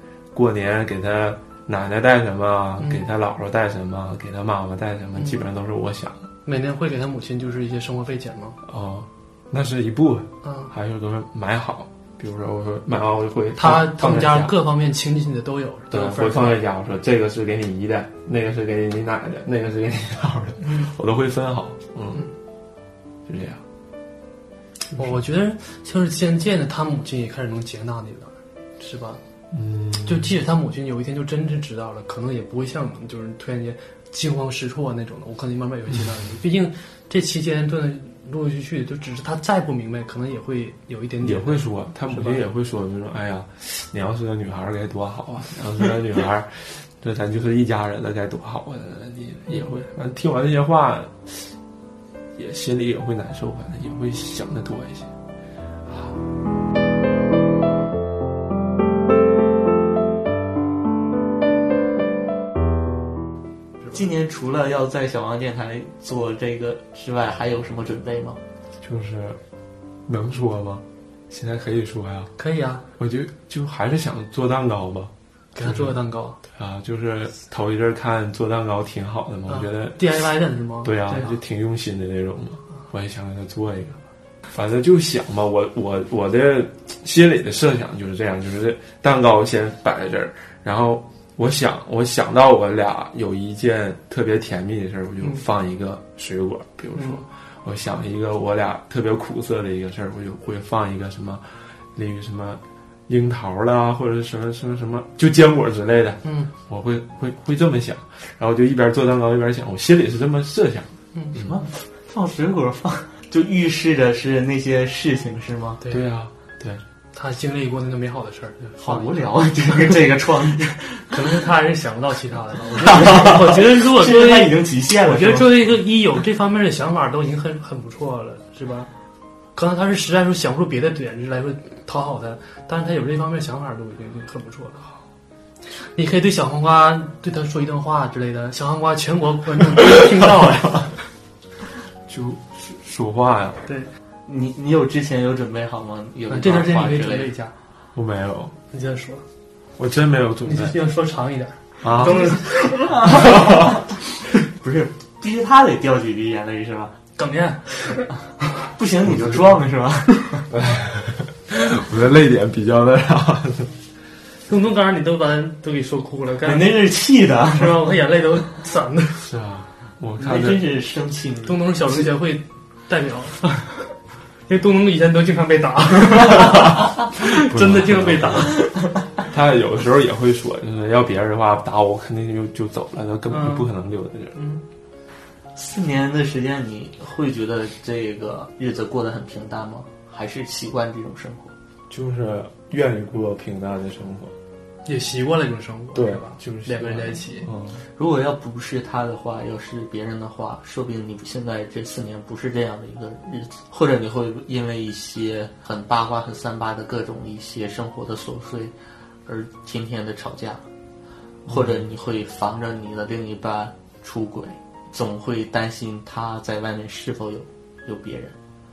过年给他奶奶带什么，嗯给他姥姥带什么，给他妈妈带什么，基本上都是我想的。每年会给他母亲就是一些生活费钱吗？哦，那是一部分，啊，还有都是买好。比如说，我说买完我就会他放他们在家家各方面亲戚的都有，都对，有会份放儿。在家。我说这个是给你姨的，那个是给你奶的，那个是给你姥的， 我都会分好。嗯，就这样。我我觉得就是渐渐的，他母亲也开始能接纳你了，是吧？嗯，就即使他母亲有一天就真是知道了，可能也不会像我们就是突然间惊慌失措啊那种的。我可能慢慢也会接纳你，毕竟这期间断断陆陆续续，就只是他再不明白，可能也会有一点也点会说，他母亲是吧也会说，就说哎呀，你要是个女孩儿该多好啊！ 你要是个女孩儿，这咱就是一家人了，该多好啊！你也会，反正听完这些话，也心里也会难受，反正也会想的多一些。今年除了要在小王电台做这个之外，还有什么准备吗？就是能说吗？现在可以说呀，可以啊，我就就还是想做蛋糕吧。给他做个蛋糕，啊，就是头一阵儿看做蛋糕挺好的嘛，我觉得啊 DIY 的是吗？对啊，嗯就挺用心的那种嘛，我也想给他做一个。反正就想嘛，我我我的心里的设想就是这样，就是这蛋糕先摆在这儿，然后我想我想到我俩有一件特别甜蜜的事儿，我就放一个水果，比如说，我想一个我俩特别苦涩的一个事儿，我就会放一个什么，那个什么。樱桃啦，或者是什么什么什么，就坚果之类的，嗯，我会会会这么想，然后就一边做蛋糕一边想，我心里是这么设想的，放水果放，嗯 就预示着是那些事情是吗？对对啊，对，他经历过那个美好的事儿，好无聊 啊，这个这个创意，可能是他还是想不到其他的吧。我觉 得，我觉得如果是作不是他已为，经极限了？我觉得是吗作为一个一有这方面的想法，都已经很很不错了，是吧？可能他是实在说想不出别的点子来说讨好他，但是他有这方面想法都已经很不错了。你可以对小黄瓜对他说一段话之类的，小黄瓜全国观众都听到了。就说说话呀， 对，你你有之前有准备好吗？有这段时间你话可以之准备类一的。下，我没有，你接着说，我真没有准你备就要说长一点。啊，不是，必须他得掉几滴眼泪是吧？哽咽，不行你就撞是吧？我的泪点比较那啥，东东，刚刚你都把都给说哭了，人刚家是气 的，是吧？我眼泪都闪了。是啊，我那看着真是生气。东东是小龙协会代 表，因为东东以前都经常被打，不真的能经常被打。他有时候也会说，就是要别人的话打我，肯定就就走了，他根嗯本就不可能留在这儿。四年的时间，你会觉得这个日子过得很平淡吗？还是习惯这种生活？就是愿意过平淡的生活， 也习惯了这种生活，对吧？就是习两惯个人在一起，嗯，如果要不是他的话，要是别人的话，说不定你现在这四年不是这样的一个日子，或者你会因为一些很八卦、很三八的各种一些生活的琐碎，而天天的吵架，或者你会防着你的另一半出轨，总会担心他在外面是否有有别人。